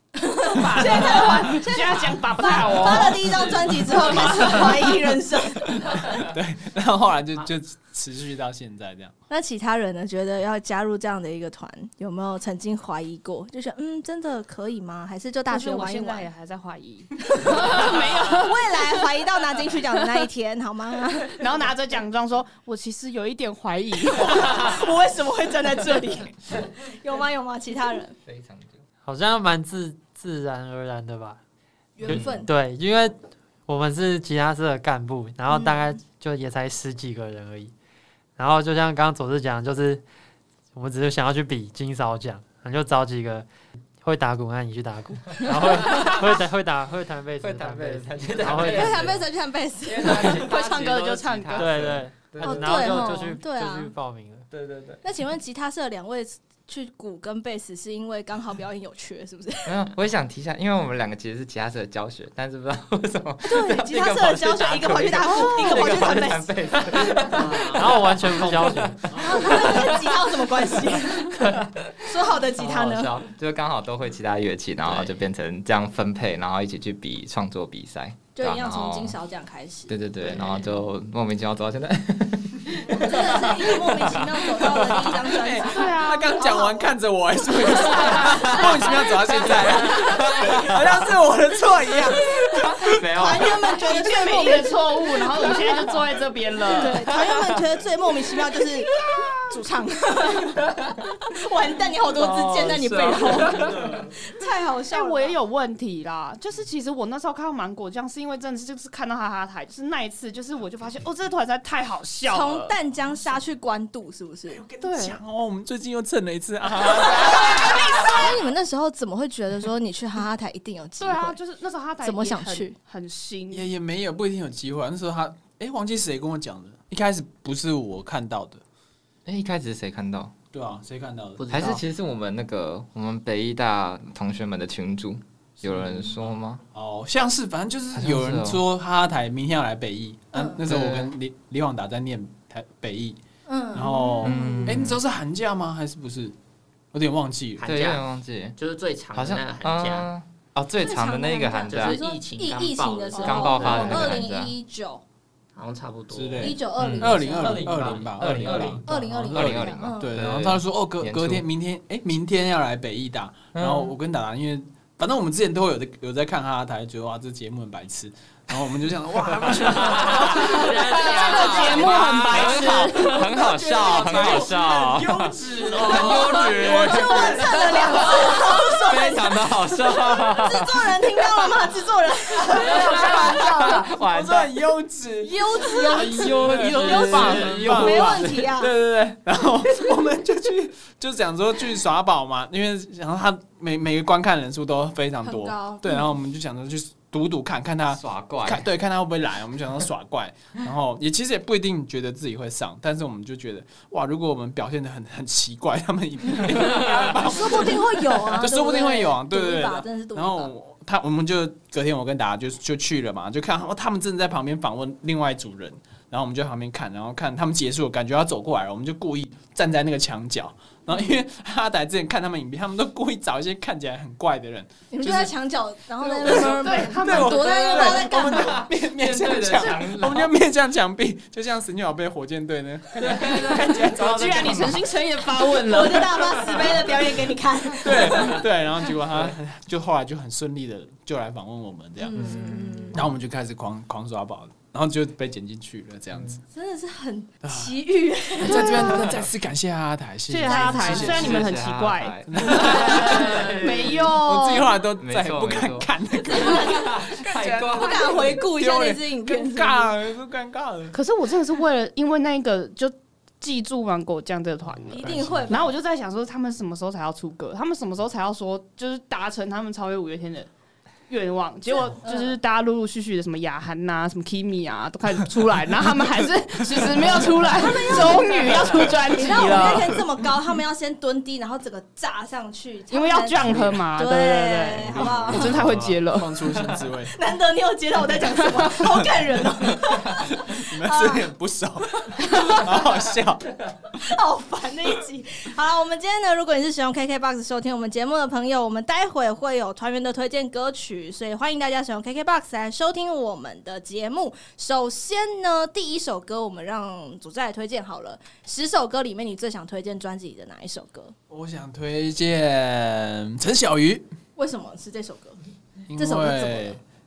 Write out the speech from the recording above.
爸，现在现在讲爸不发大哦，了第一张专辑之后，开始怀疑人生。然后后来就就持续到现在这样。 那其他人呢？觉得要加入这样的一个团，有没有曾经怀疑过？就是嗯，真的可以吗？还是就大但学是我玩一现在啊玩也？还在怀 疑，未来怀疑到拿金曲奖的那一天，好吗？然后拿着奖状说，我其实有一点怀疑， 我为什么会站在这里？ 有吗？有吗？其他人非常久。好像蛮自自然而然的吧？缘分对，因为我们是吉他社的干部，然后大概嗯就也才十几个人而已。然后就像刚刚佐治讲，就是我们只是想要去比金勺奖，然后就找几个会打鼓，那你去打鼓，然后会会打会打会弹贝斯，会弹贝斯，去然弹后会贝会斯弹贝斯就弹贝斯，因为他其 实会唱歌的就唱歌他其实都对是对吉他哦手然后对哦就就去对啊就去报 名了。对对对。那请问吉他社两位去鼓跟贝斯是因为刚好表演有缺，是不是？没有，我也想提一下，因为我们两个其实是吉他社的教学，但是不知道为什么对，吉他社的教学，一个跑去打鼓，一个跑去跑弹去贝斯弹，贝斯。然后完全不教学， 啊 那跟吉他有什么关系？说好的吉他好呢？笑，就是刚好都会其他乐器，然后就变成这样分配，然后一起去比创作比赛，就对啊一样从金。然后勺奖开始，对对对，然后就莫名其妙走到现在，我们真的是一个莫名其妙走到了第一张专辑。 对啊他，刚讲完看着我，哎，是不是莫名其妙走到现在，好像是我的错一样。没 有团员们觉得一最 件莫美丽名的，错误，然后我们现在就坐在这边了。 对，团员们觉得最莫名其妙就是主唱，完蛋，你好多支箭在你背后，太好笑但了。我也有问题啦，就是其实我那时候看到芒果酱，是因为真的是就是看到哈哈台，就是那一次，就是我就发现哦，这个团实在太好笑从了。淡江杀去关渡，是不 是？对讲哦，我们最近又蹭了一次啊，所哎以你们那时候怎么会觉得说你去哈哈台一定有机对会？啊，就是那时候哈哈台怎么想也很去，很新，也也没有，不一定有机会啊。那时候他，哎，忘记谁跟我讲的，一开始不是我看到的，哎，一开始是谁看到？对啊，谁看到的？还是其实是我们那个我们北医大同学们的群主有人说吗？哦，像是反正就好是像是哦有人说哈哈台明天要来北艺，嗯嗯，那时候我跟李李广达在念台北艺，然嗯，后嗯哎，那时候是寒假吗？还是不是？有点忘记了。寒对，有点假忘记，就是最长好的像那个 寒假，啊哦，最长的那个寒假啊就你是说疫疫情疫情的时候，刚爆发的那个二寒假零一九、好像差不多。之类一九二零、嗯二零二零2020二零吧，二零二零，二零二零、 2020嗯对，对然后他就说哦，隔年初隔天明天，哎、明天要来北艺大，嗯啊然后我跟达达因为。反正我们之前都会有的有在看哈哈台，觉得哇，这节目很白痴。然后我 们就想哇，这个节目很白痴，很好笑，很好笑，优质很优质，我就问蹭了两次，非常的好 笑，制作人听到了吗？制 作人，完蛋，优 质，优质啊优优棒没问题啊对。对对，然后我们就去就想说去耍宝嘛，因为然后他每每个观看人数都非常多很高，对，然后我们就想着去赌赌看看他。耍怪，看对，看他会不会来，我们想要耍 怪，然后也其实也不一定觉得自己会上，但是我们就觉得哇，如果我们表现的很很奇怪， 他们一嗯定说不定会有啊， 就说不定会有啊对对对对赌一把真的是赌一把然后我他我们就隔天我跟达就就去了嘛，就看哦他们正在旁边访问另外一组人，然后我们就在旁边看，然后看他们结束，感觉要走过来了，我们就故意站在那个墙角，然后因为阿达之前看他们影片，他们都故意找一些看起来很怪的人，你们就在墙角，然后在那边对他们躲在那边不知道在干嘛。面面面向对着墙，墙我们就面向墙壁，就像神奇宝贝火箭队呢，居然你诚心诚意的发问我了，就大发慈悲的表演给你看。对对，然后结果他就后来就很顺利的就来访问我们这样，嗯，然后我们就开始狂狂耍宝，然后就被剪进去了这样子。真的是很奇遇，在这边再次感谢阿台，谢谢谢阿阿台，虽然你们很奇怪，， 没有，我自己后来都没再也错不没敢错看那个，太怪不敢回顾一下那支影片尴。尬了，都尴尬了。可是我真的是为了因为那个就记住芒果酱这个团 了一。定会吧，然后我就在想说，他们什么时候才要出歌？他们什么时候才要说，就是达成他们超越五月天的愿望？结果嗯就是大家陆陆续续的什么雅涵呐、什么 Kimi 啊，都开始出来，然后他们还是迟迟没有出来，终于要出专你辑知道我们那了，天这么高，他们要先蹲低，然后整个炸上去，因为要这样 jump 嘛，对对对对。好不好 我？真太会接了，放出新滋味，难得你有接到我在讲什么，好感人哦，你们是很不熟，好好笑。 好烦那一集。好了，我们今天呢，如果你是使用 KKBOX 收听我们节目的朋友，我们待会会有团员的推荐歌曲，所以欢迎大家使用 KKBOX 来收听我们的节目。首先呢，第一首歌我们让组织来推荐好了，十首歌里面你最想推荐专辑里的哪一首歌？我想推荐陈小鱼，为什么是这首歌？因这首歌怎么了为